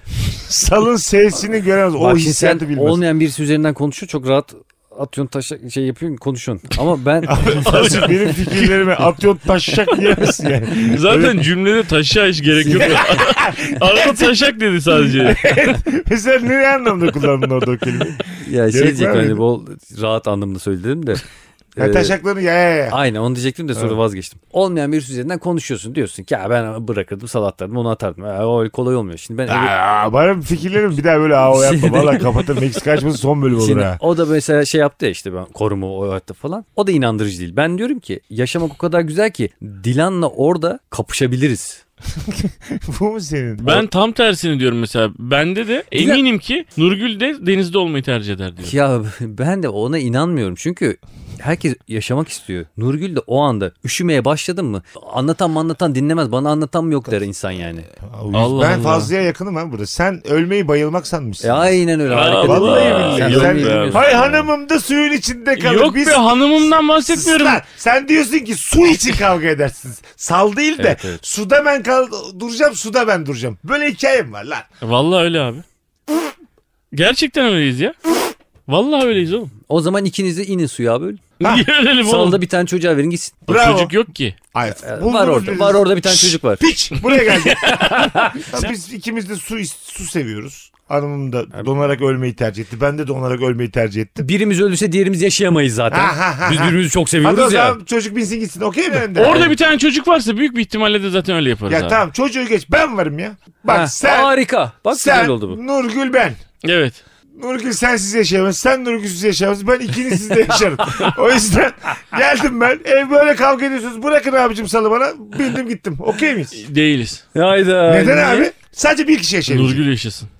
Salın sesini göremez. O Bak şimdi sen hissiyatı bilmez. olmayan birisi üzerinden konuşuyor çok rahat atıyorsun taşa şey yapıyorsun konuşuyorsun. Ama ben Fazla benim fikirlerime atıyorsun taşacak diyemezsin yani. Zaten cümlede taşa hiç gerek yok. Arada taşak dedi sadece. Mesela ne anlamda kullandın orada o kelimeyi? Gerek var ya şey diyecektim hani mıydı? bol rahat anlamda söyledim de. Ya e, taşaklarını ya ya ya. Aynen onu diyecektim de sonra Evet. vazgeçtim. Olmayan birisi üzerinden konuşuyorsun diyorsun ki ya ben bırakırdım salatlardım onu atardım. Ya, o öyle kolay olmuyor. Şimdi ben eve- Hani Aa, bana fikirlerim bir daha böyle ao yapma. Şimdi- Valla kapatır. Meksika açması son bölüm olur Şimdi ha. o da mesela şey yaptı ya işte ben koruma o hayatta falan. O da inandırıcı değil. Ben diyorum ki yaşamak o kadar güzel ki Dilan'la orada kapışabiliriz. Bu mu senin? Ben tam tersini diyorum mesela. Bende de Dilan- eminim ki Nurgül de denizde olmayı tercih eder diyor. Ya ben de ona inanmıyorum. Çünkü herkes yaşamak istiyor. Nurgül de o anda üşümeye başladın mı? Anlatan mı anlatan dinlemez. Bana anlatan mı yok der insan yani. Allah ben Allah. fazlaya yakınım ha burada. Sen ölmeyi bayılmak sanmışsın. E, aynen öyle. Aa, hareket Vallahi ediyor. Aa, billahi. Sen yok Sen- be abi. bilmiyorsun. Hay hanımım da suyun içinde kalır. Yok be hanımımdan bahsetmiyorum. Lan, sen diyorsun ki su için kavga edersiniz. Sal değil de Evet, evet. suda ben kal- duracağım suda ben duracağım. Böyle hikayem var lan. Vallahi öyle abi. Gerçekten öyleyiz ya. Vallahi öyleyiz oğlum. O zaman ikiniz de inin suya abi. öyle. Niye ölelim oğlum? Salda bir tane çocuğa verin gitsin. O Bravo. Çocuk yok ki. Ay, Ee, buldunuz Var orada. birini. Var orada bir tane çocuk var. Piç buraya geldi. Lan Biz ikimiz de su is- su seviyoruz. Hanımım da donarak ölmeyi tercih etti. Ben de donarak ölmeyi tercih ettim. Birimiz ölürse diğerimiz yaşayamayız zaten. Ha, ha, ha, Biz ha. birbirimizi çok Hadi o seviyoruz ya. zaman çocuk binsin gitsin okey mi önde? Orada bir tane çocuk varsa büyük bir ihtimalle de zaten öyle yaparız Ya abi. tamam çocuğu geç ben varım ya. Bak Ha, sen Harika. Bak sen güzel oldu bu. Nurgül ben. Evet. Nurgül sensiz yaşayamaz. Sen Nurgül'süz yaşayamaz. Ben ikinizsiz de yaşarım. o yüzden geldim ben. Ev böyle kavga ediyorsunuz. Bırakın abicim salı bana. Bildim gittim. Okey miyiz? Değiliz. Hayda. Neden niye? abi? Sadece bir kişi yaşayabilecek. Nurgül yaşasın.